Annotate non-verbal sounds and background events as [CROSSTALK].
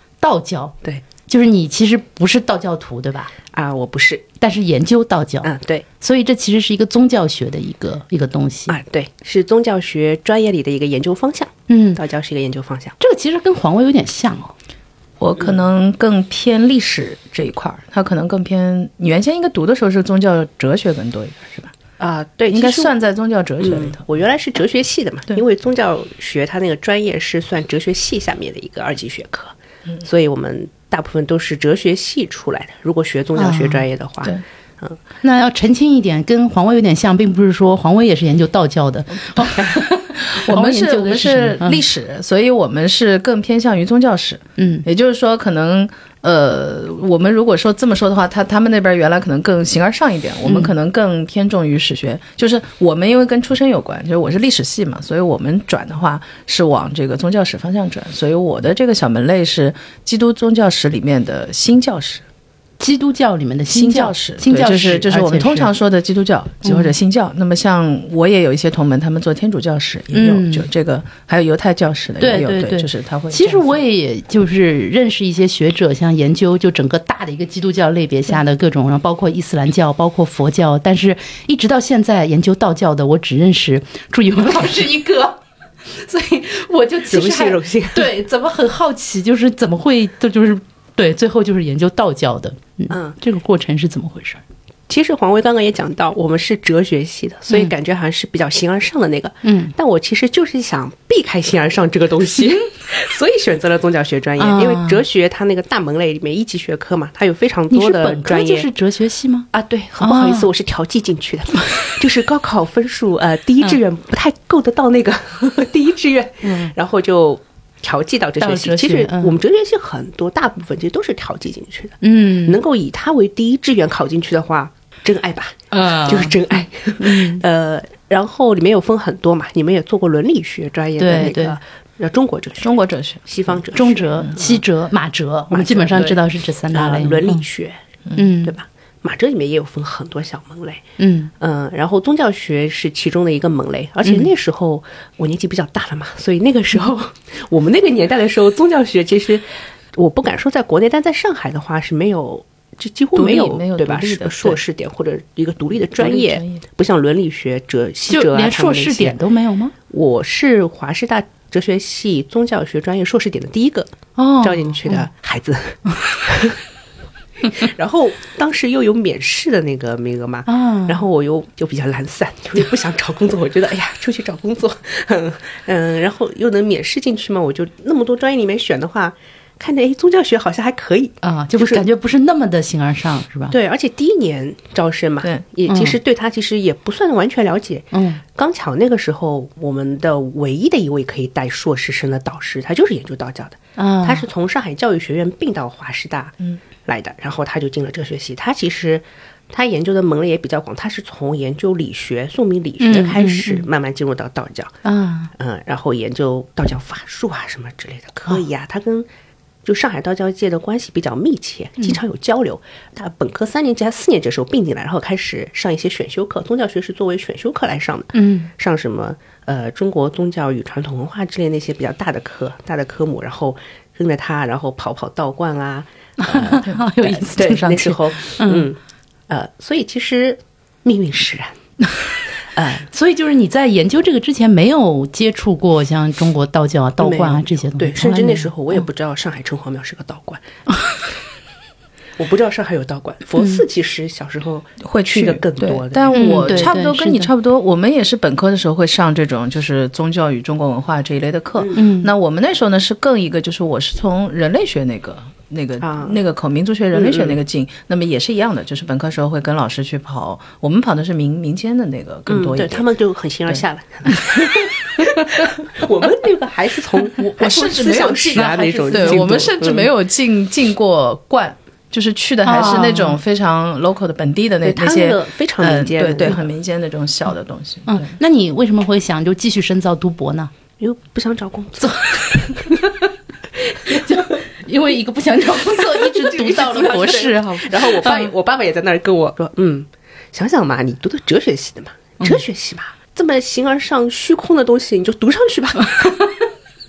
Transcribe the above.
道教，对，就是你其实不是道教徒，对吧？啊，我不是，但是研究道教，嗯，对，所以这其实是一个宗教学的一个一个东西。哎啊，对，是宗教学专业里的一个研究方向，嗯，道教是一个研究方向。这个其实跟黄威有点像哦。嗯我可能更偏历史这一块儿，它可能更偏。你原先应该读的时候是宗教哲学更多一点，是吧？啊，对，应该其实嗯算在宗教哲学里头。我原来是哲学系的嘛，对因为宗教学它那个专业是算哲学系下面的一个二级学科，所以我们大部分都是哲学系出来的。如果学宗教学专业的话，对那要澄清一点，跟黄威有点像，并不是说黄威也是研究道教的，嗯哦 [LAUGHS] [LAUGHS] 我们是黄文研究的是我们什是么嗯历史，所以我们是更偏向于宗教史。嗯，也就是说，可能呃，我们如果说这么说的话，他他们那边原来可能更形而上一点，我们可能更偏重于史学。就是我们因为跟出身有关，就是我是历史系嘛，所以我们转的话是往这个宗教史方向转。所以我的这个小门类是基督宗教史里面的新教史。基督教里面的新教教史，新对教就是史就是我而且嗯们通常说的基督教就或者新教。那么像我也有一些同门，他们做天主教史也有，嗯就这个还有犹太教史的对也有，对对就是他会这其样实分。我也就是认识一些学者，像研究就整个大的一个基督教类别下的各种，然后包括伊斯兰教，包括佛教，但是一直到现在研究道教的，我只认识朱一文老师一个， [LAUGHS] 所以我就其荣实幸还荣幸。对怎么很好奇，就是怎么会这就是对最后就是研究道教的，嗯，嗯这个过程是怎么回事？其实黄威刚刚也讲到，我们是哲学系的，所以感觉好像是比较形而上的那个。嗯，但我其实就是想避开形而上这个 [LAUGHS] 东西，所以选择了宗教学专业。啊因为哲学它那个大门类里面一级学科嘛，它有非常你多是的本科专业。就是哲学系吗？啊，对，很不好意思，我是调剂进去的， [LAUGHS] 就是高考分数呃第一志愿不太够得到 [LAUGHS] 那个第一志愿，然后就调剂到哲学嗯系。到哲学其实嗯我们哲学系很多大部分其实都是调剂进去的，嗯能够以它为第一志愿考进去的话，真爱吧。啊就是真爱。 [LAUGHS] 呃，然后里面有分很多嘛，你们也做过伦理学专业的那对个，呃，中国哲学、中国哲学，西方哲学、中哲、西哲、马哲，我们基本上知道是这三大呃类。伦理学，嗯，对吧？马哲里面也有分很多小门类，嗯，嗯，然后宗教学是其中的一个门类，而且那时候我年纪比较大了嘛，所以那个时候 [LAUGHS] 我们那个年代的时候，宗教学其实我不敢说在国内，但在上海的话是没有，就几乎独立没有，没有对吧？独立是的硕对士点或者一个独立的专业，专业不像伦理学、哲、西就哲啊，连他们硕那士些点都没有吗？我是华师大哲学系宗教学专业硕士点的第一个哦招进去的孩子。 [LAUGHS] 然后当时又有免试的那个名额嘛，啊然后我又就比较懒散，就也不想找工作。我觉得哎呀，出去找工作， [LAUGHS] 嗯嗯，然后又能免试进去嘛，我就那么多专业里面选的话，看着哎宗教学好像还可以，啊，就不就是感觉不是那么的形而上，是吧？，对，而且第一年招生嘛，对也其实对他其实也不算完全了解。嗯，刚巧那个时候，我们的唯一的一位可以带硕士生的导师，他就是研究道教的，啊，他是从上海教育学院并到华师大嗯来的，然后他就进了哲学系。他其实他研究的门类也比较广，他是从研究理学、宋明理学嗯开嗯始，慢慢进入到道教。啊，嗯，然后研究道教法术啊什么之类的，可以哦啊，他跟就上海道教界的关系比较密切，嗯经常有交流。他本科三年级还是四年级的时候并进来，然后开始上一些选修课，宗教学是作为选修课来上的，嗯，上什么呃中国宗教与传统文化之类那些比较大的科大的科目，然后跟着他，然后跑跑道观啊， [LAUGHS] 好有意思，对听，上那去时候，嗯，呃，所以其实命运使然，所以就是你在研究这个之前没有接触过像中国道教啊、道观没啊有嗯这些东西，对，从甚来至没那有时候我也不知道上海城隍庙是个道观， [LAUGHS] 我不知道上海有道观。佛寺其实小时 [LAUGHS] 候会去去的更对多的，嗯但我嗯对差不多对跟你是的差不多，我们也是本科的时候会上这种就是宗教与中国文化这一类的课。嗯，那我们那时候呢是更一个就是我是从人类学那个。那个、啊那个口民族学、人类学那个嗯进，那么也是一样的，就是本科时候会跟老嗯师去跑，我们跑的是民民间的那个更多一对点。他们就很形而下了。 [LAUGHS] 我们这个还是 [LAUGHS] 从我我甚至没有是进啊那种进对度，我们甚至没嗯。有进进过冠，就是去的还是那种非常 local 的本地的那哦对那他些们的非常民间呃对对，嗯很民间的这种小的东西。嗯，那你为什么会想就继续深造读博呢？又不想找工作，因为一个不想找工 [LAUGHS] 作，一直读到了博 [LAUGHS] 士，好吧， [LAUGHS] 然后我爸也、我爸爸也在那儿跟我说，嗯，想想嘛，你读的哲学系的嘛，哲学系嘛，这么形而上虚空的东西，你就读上去吧。